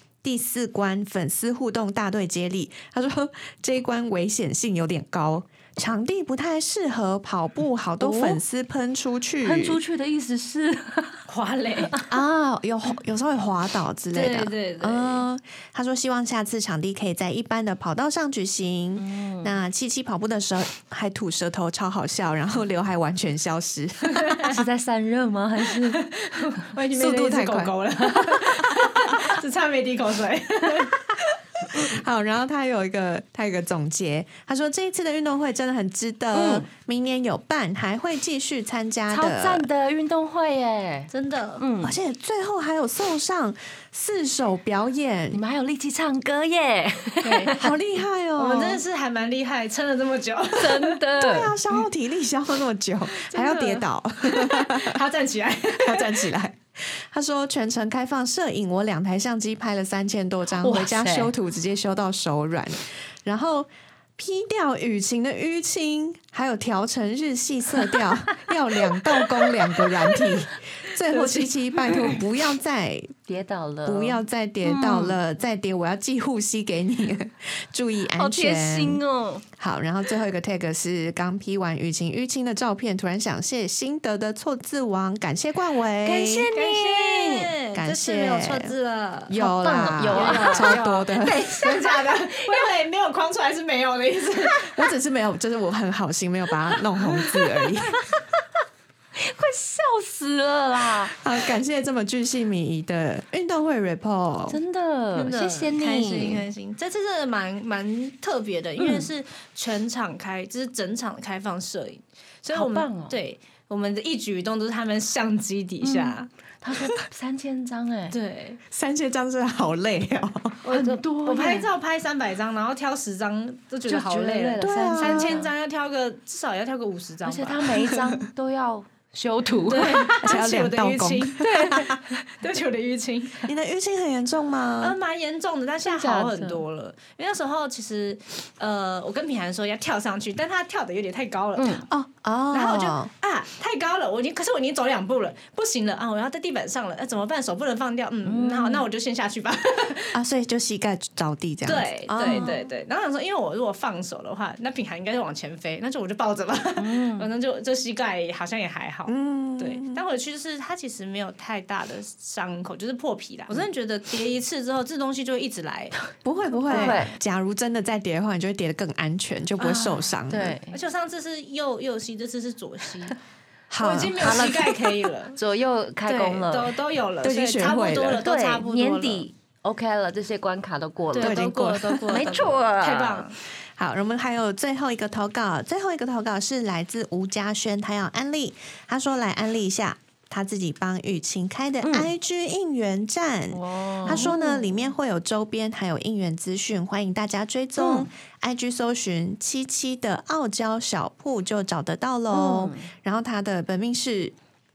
第四关粉丝互动大队接力，他说这一关危险性有点高，场地不太适合跑步，好多哦粉丝喷出去，喷出去的意思是，花 蕾，啊，有有时候会滑倒之类对的。对对哦嗯，他说希望下次场地可以在一般的跑道上举行。嗯那七七跑步的时候还吐舌头，超好笑，然后刘海完全消失。 是在散热吗？还是我已经速变成度一太只狗快 狗了，只差没滴口水。好，然后他有一个他有一个总结，他说这一次的运动会真的很值得，嗯明年有办还会继续参 加超赞的运动会耶？真的，嗯而，且最后还有送上四首表你演，们还有力气唱歌耶，嗯对， 好厉害哦！ 我们真的是还蛮厉害，撑了这么 久，真的。啊要消耗体力消耗那 么久，还要跌倒。他站起来， 他站起来。他说全程开放摄影，我两台相机拍了三千多张，哇塞回家修图直接修到手软，然后。P 掉雨晴的淤青，还有调成日系色 调，要两道工两个软体。最后七七，拜托不要再 跌倒了，不要再跌倒了，再跌我要寄护膝给你， 注意安嗯全。好贴心哦！好，然后最后一个 tag 是刚 P 完雨晴淤青的照片，突然想谢心得的错字王，感谢冠维，感谢你，耶感这次没有谢错字了。有啦，好棒哦有啊超多 的。真的假的？ 我以为没有框出来是没有的意思。我只是没有，就是我很好心，没有把它弄红字而 已。快笑死了啦！好，感谢这么巨细靡遗的运动会 report。真的，谢谢开心你。开心，这次真的蛮蛮特别的，嗯因为是全场开，就是整场开放摄影，所以我们、好棒哦对我们的一举一动都是他们相机底下。他 说三千张哎，对三千张真的好累哦，我很多耶我拍照拍三百张，然后挑十张都觉就得好觉得累了，了，对啊三三千，张要挑个至少要挑个五十张而吧，且他每一 张都要修图，对， 只要对不两起道我的淤工青，对，对 不起我的淤青。 你的淤青很严重呃，嗯吗？蛮严重的，但现在真假好的很多了。因为那时候其实，呃，我跟品涵说要跳上去，但他跳的有点太高了，嗯哦哦，然后我就啊太高了，我已经，可是我已经走两步了，不行了啊，我要在地板上了，那、怎么办？手不能放掉，嗯，那好，那我就先下去吧。啊，所以就膝盖着地这样 子。对哦对对对，然后想说，因为我如果放手的话，那品涵应该是往前飞，那就我就抱着吧， 反正就就膝盖好像也还好，嗯对，但回去就是它其实没有太大的伤口，就是破皮啦。我真的觉得叠一次之后，这东西就会一直来，不会不会不会假如真的再跌的话，你就会啊跌得更安全，就不会受伤、对，，而且我上次是右右膝，这次是左膝，好 我已，经没有膝盖可以了 左右开工对了都，都有了，都已经所以学差不会多了了，都差不多了。年底 OK 了，这些关卡都过了。都对已都经过过了了，都过了，没都过错了太棒了！好，我们还有最后一个投稿，最后一个投稿是来自吴嘉轩，他要安利，他说来安利一下他自己帮雨晴开的 IG 应援站。哇他说呢，里面会有周边，还有应援资讯，欢迎大家追踪。IG 搜寻“七七的傲娇小铺”就找得到喽。然后他的本命是